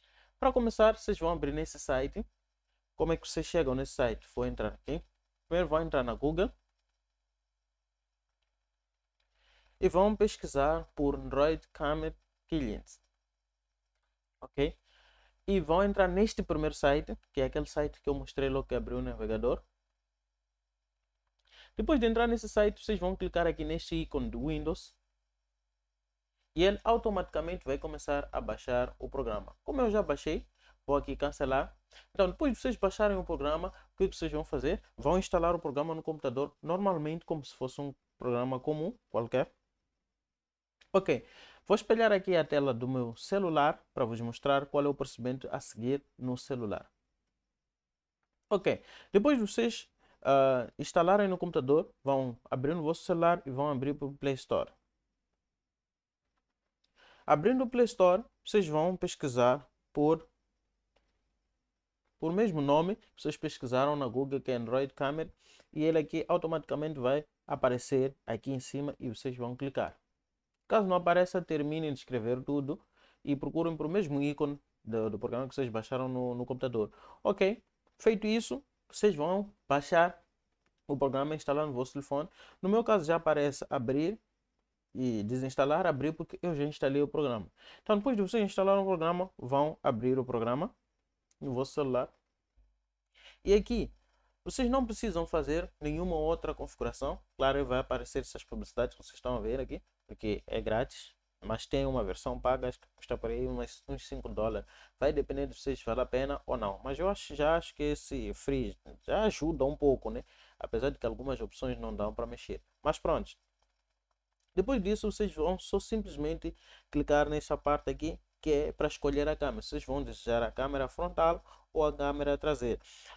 Para começar, vocês vão abrir nesse site. Como é que vocês chegam nesse site? Vou entrar aqui. Primeiro vão entrar na Google. E vão pesquisar por Android Camera Clients. Ok? E vão entrar neste primeiro site, que é aquele site que eu mostrei logo que abriu o navegador. Depois de entrar nesse site, vocês vão clicar aqui neste ícone do Windows e ele automaticamente vai começar a baixar o programa. Como eu já baixei, vou aqui cancelar. Então, depois de vocês baixarem o programa, o que vocês vão fazer? Vão instalar o programa no computador, normalmente como se fosse um programa comum, qualquer. Ok, vou espelhar aqui a tela do meu celular para vos mostrar qual é o procedimento a seguir no celular. Ok, depois de vocês uh, instalarem no computador, vão abrir no vosso celular e vão abrir para o Play Store. Abrindo o Play Store, vocês vão pesquisar por por mesmo nome, vocês pesquisaram na Google que é Android Camera e ele aqui automaticamente vai aparecer aqui em cima e vocês vão clicar. Caso não apareça, terminem de escrever tudo e procurem por mesmo ícone do, do programa que vocês baixaram no, no computador. Ok, feito isso, vocês vão baixar o programa e instalar no vosso telefone. No meu caso já aparece abrir e desinstalar, abrir porque eu já instalei o programa. Então depois de vocês instalar o programa, vão abrir o programa no vosso celular. E aqui, vocês não precisam fazer nenhuma outra configuração. Claro, vai aparecer essas publicidades que vocês estão a ver aqui, porque é grátis mas tem uma versão paga que custa por aí uns, uns 5 dólares. Vai depender de vocês vale a pena ou não. Mas eu acho, já acho que esse free já ajuda um pouco, né? Apesar de que algumas opções não dão para mexer. Mas pronto. Depois disso, vocês vão só simplesmente clicar nessa parte aqui que é para escolher a câmera. Vocês vão desejar a câmera frontal ou a câmera traseira.